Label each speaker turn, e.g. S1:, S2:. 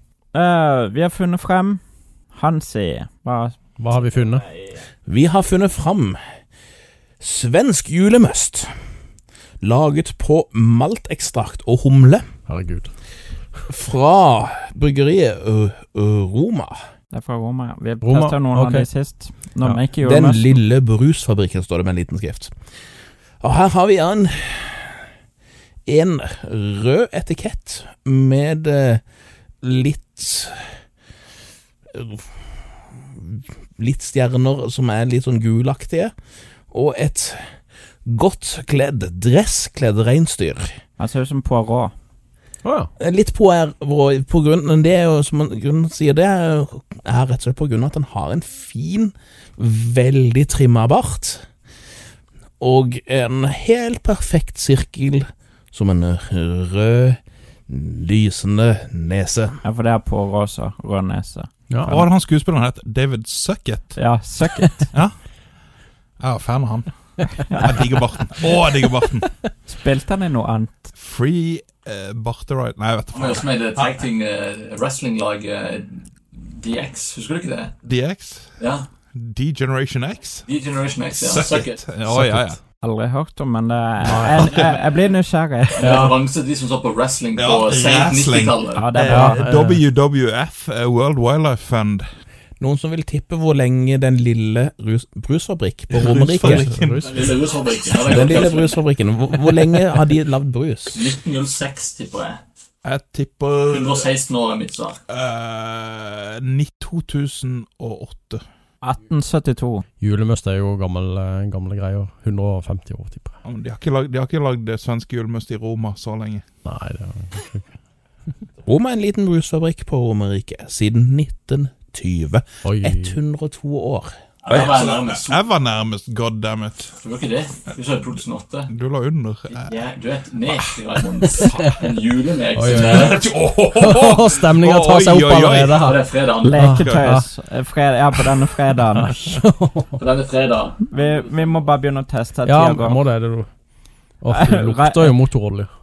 S1: Eh, vi har funnet frem Hansi. Hva
S2: Hva har vi funnet?
S3: Vi har funnet fram svensk julemust. Laget på maltekstrakt og humle
S2: Herregud.
S3: fra bryggeriet Ø- Ø- Roma.
S1: Det er fra Roma. ja. Vi
S2: Roma,
S1: testa noen
S2: ok.
S1: av de sist. Når
S2: Ja.
S1: vi ikke
S3: Den
S1: julemust.
S3: lille brusfabrikken, står det med en liten skrift. Og her har vi en En rød etikett med eh, litt Litt stjerner som er litt sånn gulaktige, og et godt kledd, dresskledd reinsdyr.
S1: Han ser ut som Poirot.
S2: Å ja.
S3: Eh, Litt på, er, på grunnen Det er jo som han- grunnen sier det, er, jo- er rett og slett på grunn av at han har en fin, veldig trimma bart. Og en helt perfekt sirkel som en rød, lysende nese.
S1: Ja, for det er Poirot også. Rød nese.
S2: ja.
S4: Hva hadde han skuespilleren het? David Sucket?
S1: Ja, suck it.
S4: Jeg er fan av han. Jeg digger barten. Å, jeg digger barten.
S1: Spilte han i noe annet?
S4: Free uh, barteride Nei, jeg vet
S5: Han har jo
S4: ikke.
S5: også med i det tag team eh, wrestling-lag eh, DX, husker du ikke det?
S4: DX?
S5: Ja,
S4: D-Generation X?
S5: D-Generation X, ja.
S4: Suck it. Ja, ja, ja.
S1: Aldri hørt om, men det jeg, jeg, jeg blir nysgjerrig.
S5: Det er referanse til de som så på wrestling på
S4: Ja,
S5: sent
S4: wrestling.
S5: 90-tallet.
S1: Ja, det er bra.
S2: Ja.
S4: Eh, WWF, eh, World Wildlife Fund.
S3: Noen som vil tippe hvor lenge den lille rus, brusfabrikk på Romerike
S4: Brusfabrikk.
S2: Brus.
S5: Den lille rusfabrikken. ja,
S3: Den
S5: det er godt
S3: lille
S5: kanskje.
S3: brusfabrikken, hvor, hvor lenge har de lagd brus?
S5: 1906, tipper jeg.
S4: Jeg tipper
S5: 116 år er mitt svar.
S4: eh, 2008.
S1: 1872.
S2: Julemust er jo gammel, eh, gamle greier. 150 år, tipper jeg.
S4: Ja, men De har ikke lagd- de har ikke lagd det svenske julemust i Roma så lenge.
S2: Nei, det er
S3: Roma er en liten brusfabrikk på Romerike siden 1920.
S2: Oi.
S3: 102 år.
S5: Ja, det var jeg nærmest.
S4: Jeg var nærmest, god damn it.
S5: Du var ikke det? Du sa 2008.
S4: Du la under. Eh,
S5: Ja, du er et nek, Raymond. En julenek.
S2: Oi,
S5: som
S2: oi,
S5: er-
S2: Stemninga tar seg
S4: Oi, oi,
S2: opp
S4: oi.
S2: allerede
S5: Ja,
S2: her.
S5: det er fredagen.
S1: Leketøys. Eh, Fred, ja, på denne fredagen.
S5: På denne fredagen.
S1: Vi, vi må bare begynne å teste. at
S2: Ja,
S1: tida går.
S2: må det, er det du. Åh, det lukter jo motorolje.